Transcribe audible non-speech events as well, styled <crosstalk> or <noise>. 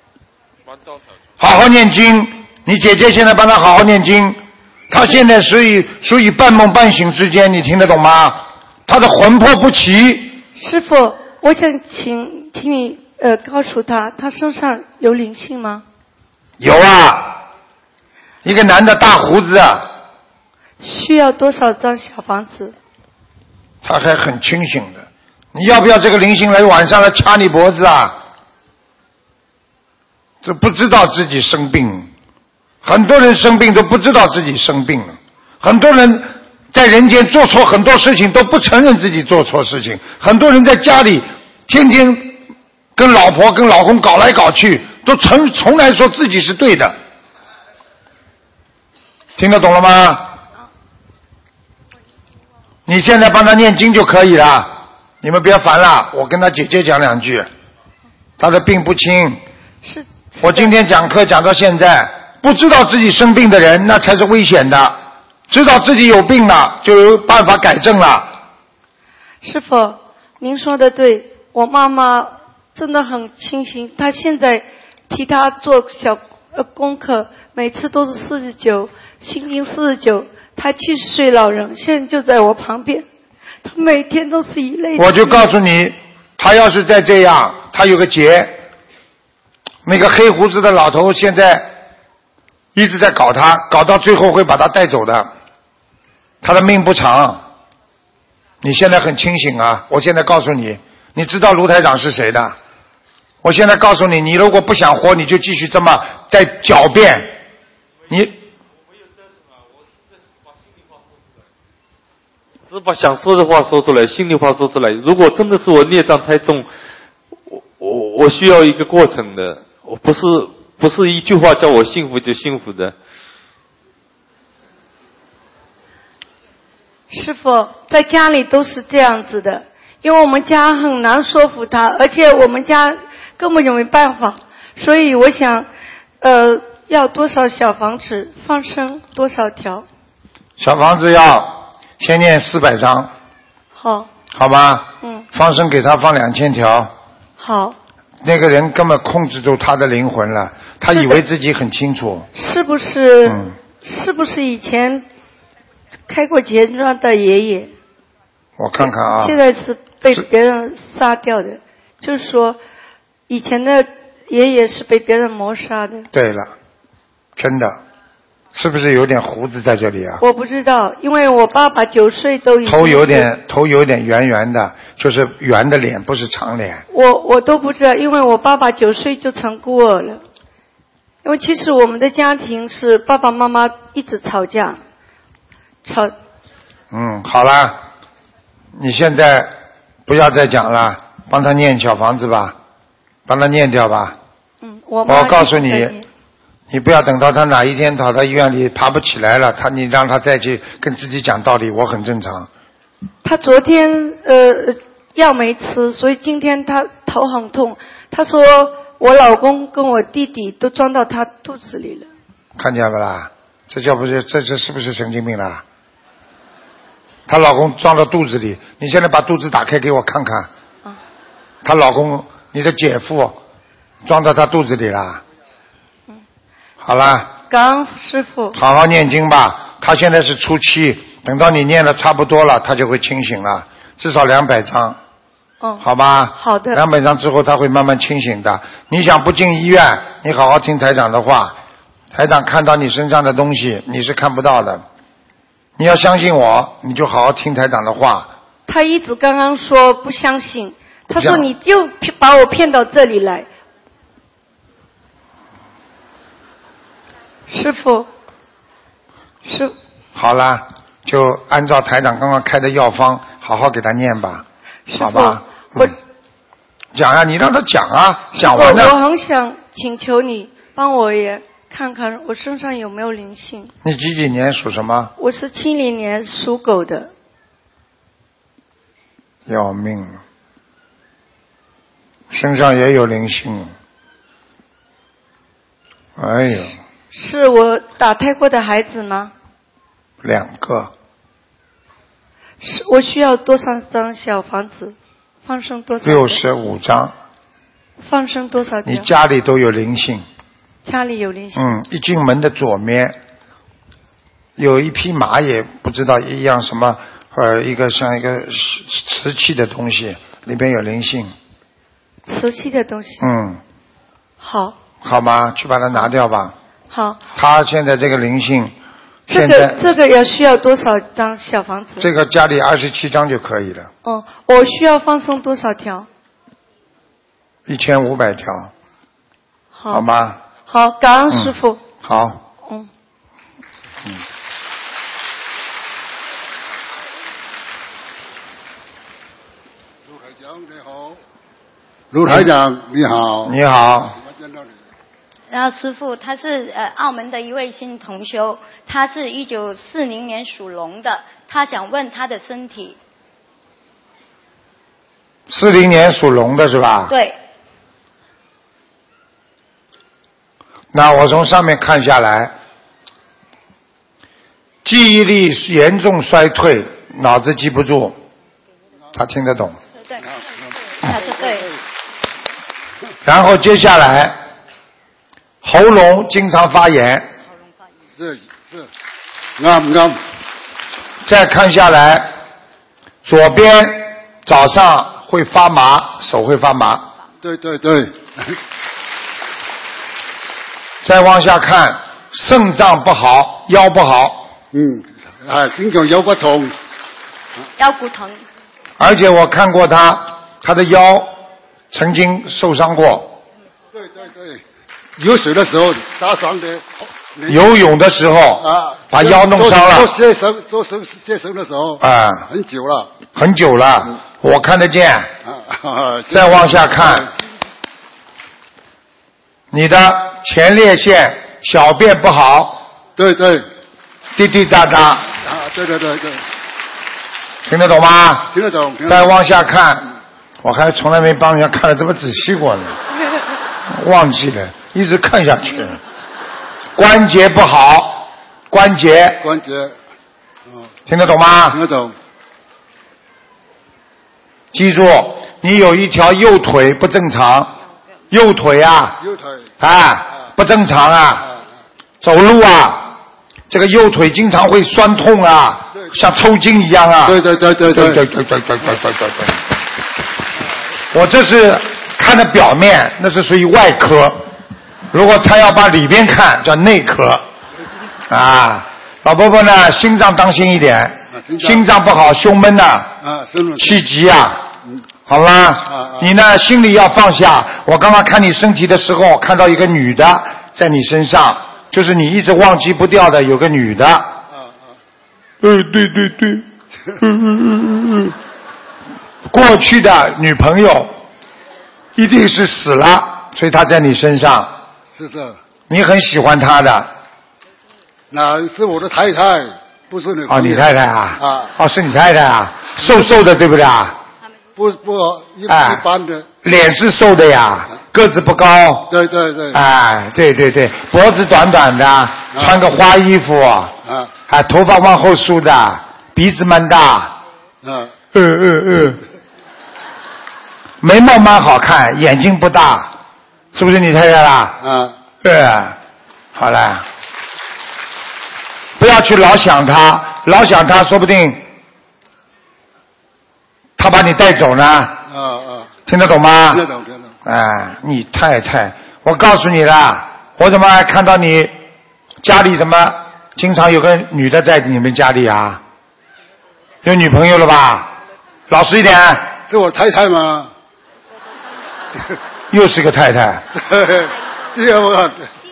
好好念经，你姐姐现在帮她好好念经，她现在属于属于半梦半醒之间，你听得懂吗？她的魂魄不齐，师傅，我想请请你呃告诉他，他身上有灵性吗？有啊，一个男的大胡子，啊需要多少张小房子？他还很清醒的。你要不要这个灵性来晚上来掐你脖子啊？这不知道自己生病，很多人生病都不知道自己生病了。很多人在人间做错很多事情都不承认自己做错事情，很多人在家里天天跟老婆跟老公搞来搞去，都从从来说自己是对的。听得懂了吗？你现在帮他念经就可以了，你们别烦了，我跟他姐姐讲两句，他的病不轻。是。我今天讲课讲到现在，不知道自己生病的人，那才是危险的；知道自己有病了，就有办法改正了。师傅，您说的对，我妈妈真的很清醒，她现在替她做小呃功课，每次都是四十九，心经四十九。她七十岁老人，现在就在我旁边，她每天都是以泪。我就告诉你，他要是再这样，他有个结。那个黑胡子的老头现在一直在搞他，搞到最后会把他带走的。他的命不长。你现在很清醒啊！我现在告诉你，你知道卢台长是谁的。我现在告诉你，你如果不想活，你就继续这么在狡辩。你只把想说的话说出来，心里话说出来。如果真的是我孽障太重，我我我需要一个过程的，我不是不是一句话叫我幸福就幸福的。师傅在家里都是这样子的，因为我们家很难说服他，而且我们家根本就没办法，所以我想，呃，要多少小房子放生多少条？小房子要先念四百张，好，好吗？嗯，放生给他放两千条。好，那个人根本控制住他的灵魂了，他以为自己很清楚。嗯是不是？是不是以前开过劫庄的爷爷，我看看啊，现在是被别人杀掉的？就是说，以前的爷爷是被别人谋杀的。对了，真的，是不是有点胡子在这里啊？我不知道，因为我爸爸九岁都已经头有是点头有点圆圆的，就是圆的脸，不是长脸。我我都不知道，因为我爸爸九岁就成孤儿了。因为其实我们的家庭是爸爸妈妈一直吵架，吵嗯，好啦，你现在不要再讲了，帮他念小房子吧，帮他念掉吧。嗯，我妈我告诉一直在你念，你不要等到他哪一天跑到医院里爬不起来了，他你让他再去跟自己讲道理，我很正常。他昨天呃药没吃，所以今天他头很痛。他说我老公跟我弟弟都钻到他肚子里了。看见不啦？这叫不是这这是不是神经病啦？她老公装到肚子里，你现在把肚子打开给我看看。她老公，你的姐夫，装到她肚子里啦。好啦，感恩师傅，好好念经吧。她现在是初期，等到你念的差不多了，她就会清醒了，至少两百张，嗯，好吧？好的，两百张之后，他会慢慢清醒的。你想不进医院，你好好听台长的话，台长看到你身上的东西，你是看不到的。你要相信我，你就好好听台长的话。他一直刚刚说不相信，他说这样你就把我骗到这里来。师傅，是好啦，就按照台长刚刚开的药方，好好给他念吧，好吧？嗯，讲啊，你让他讲啊，讲完我了，我很想请求你帮我也看看我身上有没有灵性。你几几年属什么？我是七零年属狗的，要命了，身上也有灵性，哎呦，是我打胎过的孩子吗？两个，是我需要多少张小房子？放生多少条？六十五张，放生多少条？你家里都有灵性。家里有灵性？嗯，一进门的左面有一匹马，也不知道一样什么，呃，一个像一个石瓷器的东西，里边有灵性。瓷器的东西。嗯，好，好吗？去把它拿掉吧。好，他现在这个灵性，这现个在这个要需要多少张小房子？这个家里二十七张就可以了，哦，我需要放松多少条？一千五百条，好，好？嗯吗？好，感恩师傅。好，嗯嗯，卢台长你好，你好，然后师傅他是呃澳门的一位新同修，他是一九四零年属龙的，他想问他的身体。四零年属龙的是吧？对，那我从上面看下来，记忆力严重衰退，脑子记不住，他听得懂。对，他说对，然后接下来，喉咙经常发炎，是是，啱唔啱？再看下来，左边早上会发麻，手会发麻。对对对， <laughs> 再往下看，肾脏不好，腰不好，嗯，啊，经常有不同，腰骨疼，而且我看过他，他的腰曾经受伤过，对对对，有水的时候打伤的，游泳的时候啊，把腰弄伤做了，做接绳做绳接绳的时候，啊，很久了， <laughs> 很久了，我看得见。啊，再往下看，你的前列腺小便不好，对对，滴滴答答，啊，对对对对，听得懂吗？听得懂，听得懂再往下看，我还从来没帮人家看的这么仔细 <laughs> 过呢，忘记了，一直看下去了。关节不好，关节关节，嗯听得懂吗？听得懂。记住，你有一条右腿不正常，右腿啊右腿，啊不正常啊，走路啊，这个右腿经常会酸痛啊，像抽筋一样啊。对对对对对对对对对对对对对对。我这是看的表面，那是属于外科。如果他要把里边看，叫内科。啊，老伯伯呢，心脏当心一点，心脏不好，胸闷呐、啊，是不是气急啊，好啦，你呢心里要放下。我刚刚看你身体的时候，看到一个女的在你身上，就是你一直忘记不掉的，有个女的。嗯对对对，嗯嗯嗯嗯嗯，过去的女朋友一定是死了，所以她在你身上，是是，你很喜欢她的那是我的太太，不是你哦，你太太啊，啊，哦是你太太啊，瘦瘦的对不对啊？不不一哎一般的，脸是瘦的呀，个子不高。对对对，哎，对对对，脖子短短的，穿个花衣服，啊啊，头发往后梳的，鼻子蛮大，啊，嗯嗯嗯，眉毛蛮好看，眼睛不大，是不是你太太啦？啊，对、好了，不要去老想他，老想他，说不定他把你带走呢，啊啊，听得懂吗？听得懂，听得懂，啊，你太太，我告诉你啦，我怎么还看到你家里怎么经常有个女的在你们家里啊？有女朋友了吧？老实一点，是我太太吗？又是个太太， <laughs> 第二个，